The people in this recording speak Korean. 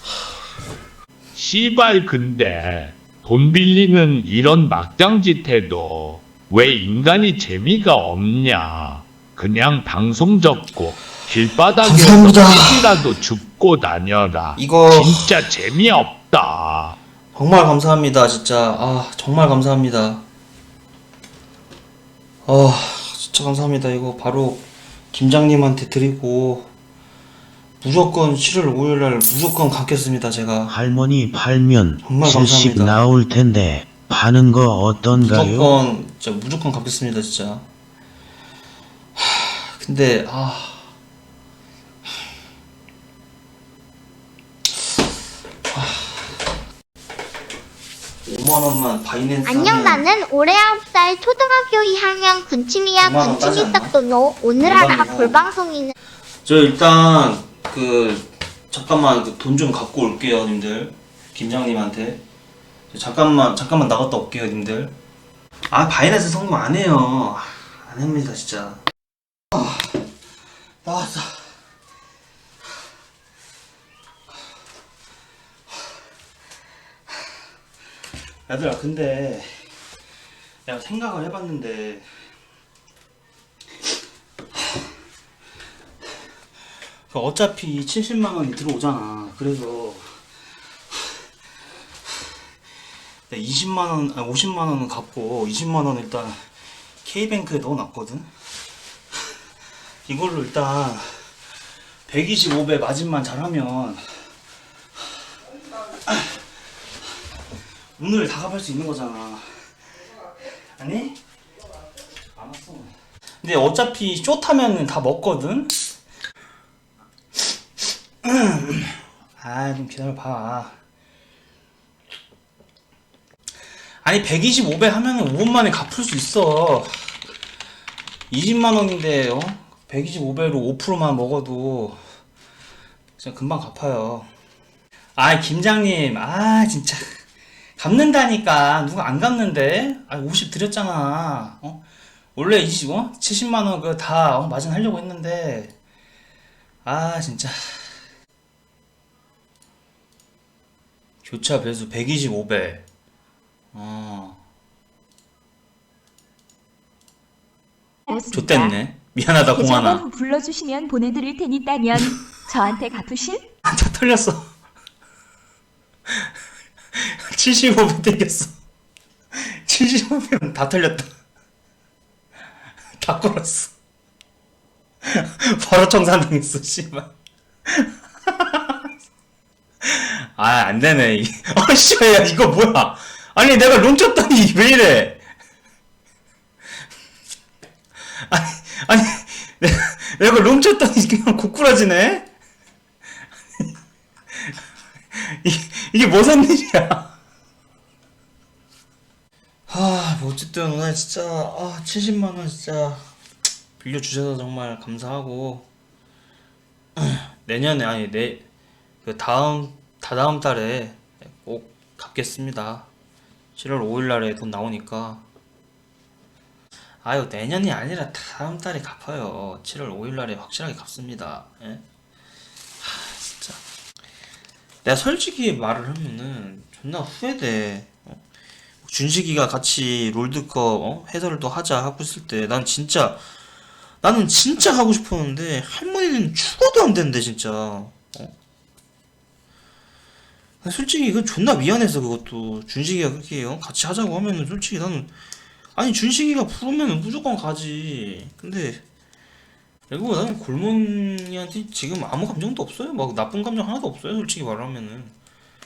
씨발 근데 돈 빌리는 이런 막장짓 해도 왜 인간이 재미가 없냐? 그냥 방송 접고 길바닥에서 감사합니다. 피라도 줍고 다녀라. 이거 진짜 재미없다. 정말 감사합니다 진짜. 아 정말 감사합니다 아 진짜 감사합니다 이거 바로 김장님한테 드리고 무조건 7월 5일날 무조건 갚겠습니다 제가 할머니 팔면 정말 70 감사합니다. 나올 텐데 파는 거 어떤가요? 무조건 진짜 무조건 갚겠습니다 진짜 하, 근데 아 5만 원만 바이낸스 안녕 하면 나는 올해 9살 초등학교 2학년 군침이야 군침이 않나? 딱도노 오늘 하라 얼마나? 골방송이는 저 일단 그 잠깐만 그돈좀 갖고 올게요 님들. 김장님한테. 저 잠깐만 잠깐만 나갔다 올게요 님들. 아 바이낸스 성공 안 해요. 안 합니다 진짜. 아, 나왔어 얘들아 근데 내가 생각을 해봤는데 그 어차피 70만 원이 들어오잖아. 그래서 20만 원, 아니 50만 원은 갚고 20만 원 일단 K뱅크에 넣어놨거든. 이걸로 일단 125배 마진만 잘하면 오늘 다 갚을 수 있는 거잖아. 아니? 알았어. 근데 어차피 쇼 타면은 다 먹거든. 아, 좀 기다려봐. 아니, 125배 하면은 5분 만에 갚을 수 있어. 20만원인데, 어? 125배로 5%만 먹어도, 진짜 금방 갚아요. 아, 김장님, 아, 진짜. 갚는다니까. 누가 안 갚는데? 아, 50 드렸잖아. 어? 원래 20, 어? 70만원 그거 다, 어? 마진 하려고 했는데. 아, 진짜. 교차 배수 125배. 어. 좋댔네. 미안하다, 공하나. 불러주시면 보내드릴 테니 따면 저한테 갚으실? 다 털렸어. 75배 땡겼어. 75배면 다 털렸다. 다 걸었어. 바로 청산당했어, 씨발. 아, 안 되네. 이- 아, 씨, 야, 이거 뭐야. 아니, 내가 롱 쳤더니 왜 이래. 아니, 아니, 내가, 내가 롱 쳤더니 그냥 고꾸라지네? 이, 이게 무슨 일이야? 아, 뭐 어쨌든 오늘 진짜 아, 70만 원 진짜 빌려 주셔서 정말 감사하고 내년에 아니 내 그 다음 다다음 달에 꼭 갚겠습니다. 7월 5일 날에 돈 나오니까 아유 내년이 아니라 다음 달에 갚아요. 7월 5일 날에 확실하게 갚습니다. 예? 하, 진짜 내가 솔직히 말을 하면은 존나 후회돼. 어? 준식이가 같이 롤드컵 어? 해설을 또 하자 하고 있을 때 난 진짜 나는 진짜 하고 싶었는데 할머니는 죽어도 안 된대 진짜. 어? 나 솔직히 이건 존나 미안해서 그것도 준식이가 그렇게 어? 같이 하자고 하면은 솔직히 나는 아니 준식이가 부르면은 무조건 가지. 근데 그리고 나는 골문이한테 지금 아무 감정도 없어요. 막 나쁜 감정 하나도 없어요. 솔직히 말하면은